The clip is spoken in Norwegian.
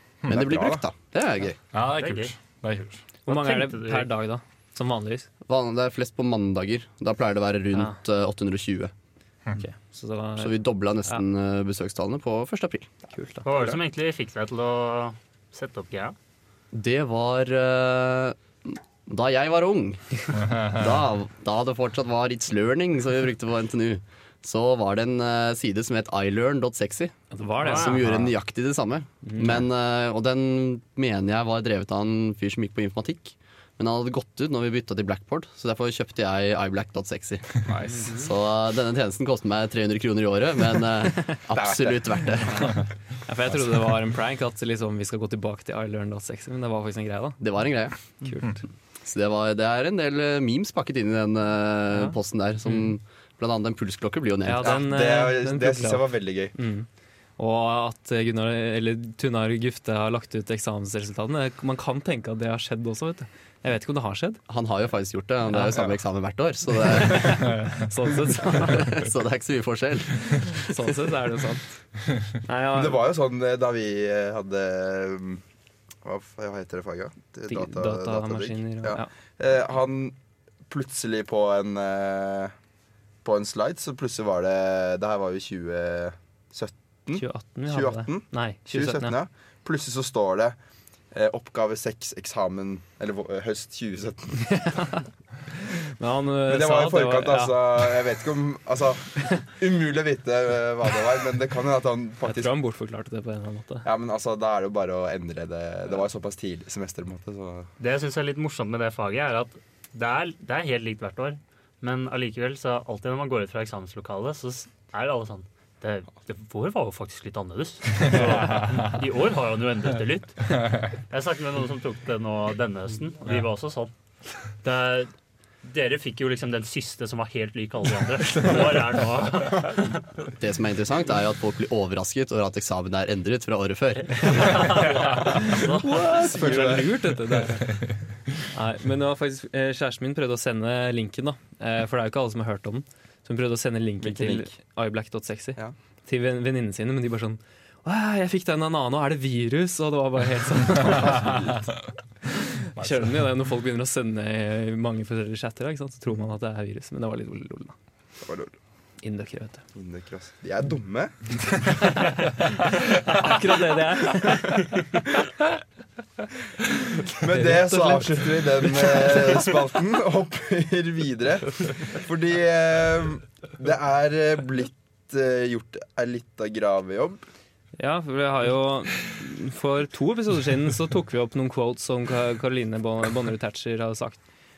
Men Det er det blir bra, brukt, da. Det er gøy. ja, det Det er er kult. Det er kult. Hvor mange er tenkte det du? per dag, da? Som vanligvis. Van- Det er flest på mandager. Da pleier det å være rundt eh, 820. Ok, Mm. Så det var Så vi dobla nesten eh, besøkstallene på 1. april. kult, da. Hva var det som egentlig fikk deg til å sette opp greia? Det var eh, da jeg var ung. Da, da det fortsatt var It's Learning, som vi brukte på NTNU. Så var det en eh, side som het iLearn.sexy, Ja, det var det. som Ah. gjorde nøyaktig det samme. Men, eh, og den mener jeg var drevet av en fyr som gikk på informatikk. Men han hadde gått ut når vi bytta til Blackboard, så derfor kjøpte jeg iBlack.sexy. Så eh, denne tjenesten kostet meg 300 kroner i året, men eh, absolutt verdt det. Ja, for jeg trodde det var en prank at liksom, vi skal gå tilbake til iLearn.sexy, men det var faktisk en greie, da. Det var en greie. Kult. Så det, var, det er en del eh, memes pakket inn i den eh, Ja. Mm. posten der. Som blant annet den pulsklokke blir jo Ja, nevnt. den, det eh, den det tok syns jeg jeg opp. var veldig gøy. Mm. Og at eh, Gunnar, eller Tunar Gufte har lagt ut eksamensresultatene. Man kan tenke at det har skjedd også, vet du. Jeg vet ikke om det har skjedd. Han har jo faktisk gjort det. og Det Ja. er jo samme eksamen hvert år, så det, Sånn sett, så, så det er ikke så mye forskjell. sånn sett er det jo sant. Nei, ja, Men det var jo sånn eh, da vi eh, hadde mm, Hva f- hva heter det faget? ting- datamaskiner og Ja. ja. Eh, han plutselig på en eh, på en slide, så plutselig var det Det her var jo 2017. 2018 vi hadde det. 2018? Nei, 2017, 2017, ja. Mm. ja. Plutselig så står det eh, oppgave 6, eksamen Eller vå- høst 2017. Men, han, eh, Men det sa var i at forkant, ja. altså. Jeg vet ikke om Altså, umulig å vite eh, hva det var, men det kan hende at han Jeg faktisk tror han bortforklarte det på en eller annen måte. ja, men altså, Da er det jo bare å endre det. Det var jo såpass tidlig semester. på en måte, så Det jeg syns er litt morsomt med det faget, er at det er, det er helt likt hvert år. Men allikevel, så alltid når man går ut fra eksamenslokalet, så s- er alle sånn det, det, Vår var jo faktisk litt annerledes. Så, I år har han jo endret det litt. Jeg snakket med noen som tok det nå denne høsten, og de var også sånn. Det, er- dere fikk jo liksom den siste som var helt lik alle de andre. Vår er nå Det som er interessant, er jo at folk blir overrasket over at eksamen er endret fra året før. Føler det er lurt, dette. Der. Nei, men det var faktisk, eh, kjæresten min prøvde å sende linken, da. Eh, for det er jo ikke alle som har hørt om den. Så hun prøvde å sende linken Hvilken til link? iblack.sexy Ja. til ven- venninnene sine, men de bare sånn «Åh, jeg fikk den av en annen, og er det virus? Og det var bare helt sånn Kjører den i det når folk begynner å sende i mange forskjellige chatter, da, ikke sant? så tror man at det er virus. Men det var litt lol, da. det var lol. Indokere, vet du. Innekross. De er dumme. Akkurat det det er. Med det så avslutter vi den eh, spalten og hopper videre. Fordi eh, det er eh, blitt eh, gjort ei lita gravejobb. Ja, for vi har jo For to episoder siden så tok vi opp noen quotes som Ka- Caroline Bon- Bonnerud Thatcher hadde sagt.